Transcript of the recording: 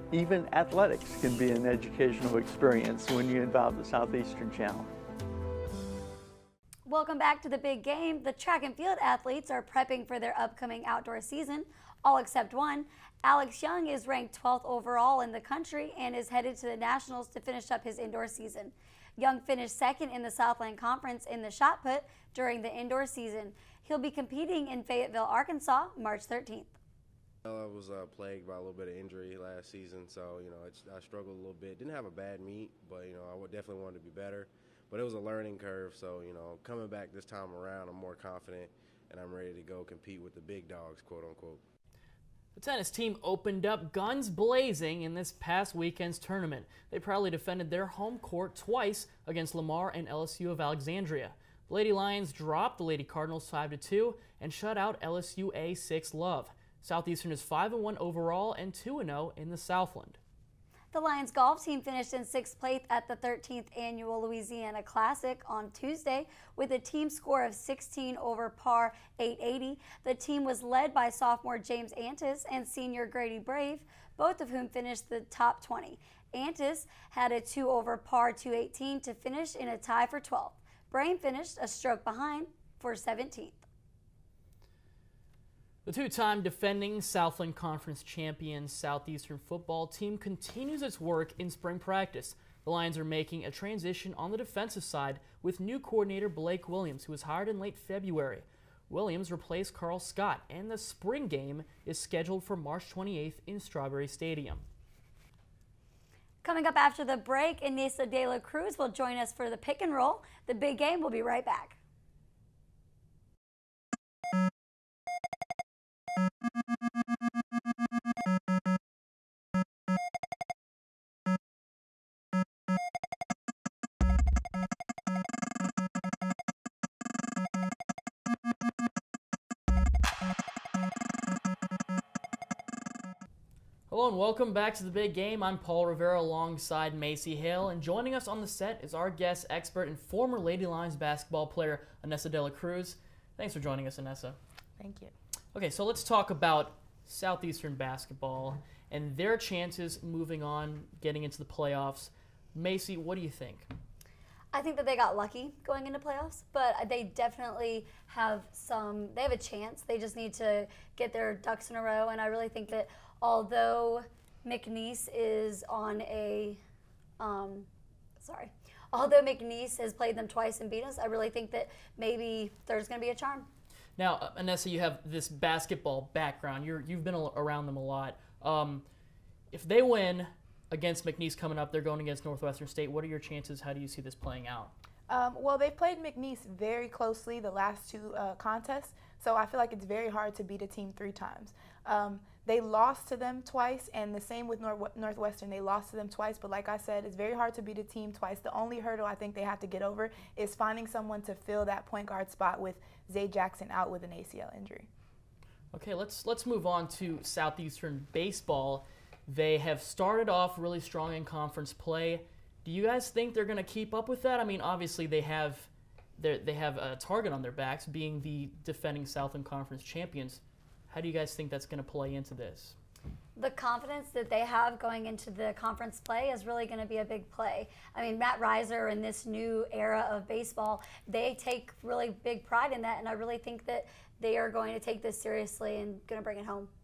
Even athletics can be an educational experience when you involve the Southeastern Channel. Welcome back to the big game. The track and field athletes are prepping for their upcoming outdoor season, all except one. Alex Young is ranked 12th overall in the country and is headed to the Nationals to finish up his indoor season. Young finished second in the Southland Conference in the shot put during the indoor season. He'll be competing in Fayetteville, Arkansas, March 13th. I was uh, plagued by a little bit of injury last season, so you know I struggled a little bit. Didn't have a bad meet, but you know I definitely wanted to be better. But it was a learning curve. So you know, coming back this time around, I'm more confident and I'm ready to go compete with the big dogs, quote unquote. The tennis team opened up guns blazing in this past weekend's tournament. They proudly defended their home court twice against Lamar and LSU of Alexandria. The Lady Lions dropped the Lady Cardinals 5 2 and shut out LSU A6 Love. Southeastern is 5 1 overall and 2 0 in the Southland. The Lions golf team finished in sixth place at the 13th annual Louisiana Classic on Tuesday with a team score of 16 over par 880. The team was led by sophomore James Antis and senior Grady Brave, both of whom finished the top 20. Antis had a 2 over par 218 to finish in a tie for 12th. Brave finished a stroke behind for 17th. The two time defending Southland Conference champion Southeastern football team continues its work in spring practice. The Lions are making a transition on the defensive side with new coordinator Blake Williams, who was hired in late February. Williams replaced Carl Scott, and the spring game is scheduled for March 28th in Strawberry Stadium. Coming up after the break, Anissa De La Cruz will join us for the pick and roll. The big game will be right back. Hello and welcome back to the big game. I'm Paul Rivera alongside Macy Hale, and joining us on the set is our guest expert and former Lady Lions basketball player, Anessa De La Cruz. Thanks for joining us, Anessa. Thank you. Okay, so let's talk about Southeastern basketball and their chances moving on, getting into the playoffs. Macy, what do you think? I think that they got lucky going into playoffs, but they definitely have some. They have a chance. They just need to get their ducks in a row, and I really think that although McNeese is on a, um, sorry, although McNeese has played them twice and beat us, I really think that maybe there's going to be a charm. Now, uh, Anessa, you have this basketball background. You're, you've been around them a lot. Um, if they win against McNeese coming up, they're going against Northwestern State. What are your chances? How do you see this playing out? Um, well, they've played McNeese very closely the last two uh, contests, so I feel like it's very hard to beat a team three times. Um, they lost to them twice, and the same with Nor- Northwestern. They lost to them twice, but like I said, it's very hard to beat a team twice. The only hurdle I think they have to get over is finding someone to fill that point guard spot with Zay Jackson out with an ACL injury. Okay, let's let's move on to Southeastern baseball. They have started off really strong in conference play. Do you guys think they're going to keep up with that? I mean, obviously they have they have a target on their backs, being the defending Southland Conference champions. How do you guys think that's going to play into this? The confidence that they have going into the conference play is really going to be a big play. I mean, Matt Riser in this new era of baseball, they take really big pride in that, and I really think that they are going to take this seriously and going to bring it home.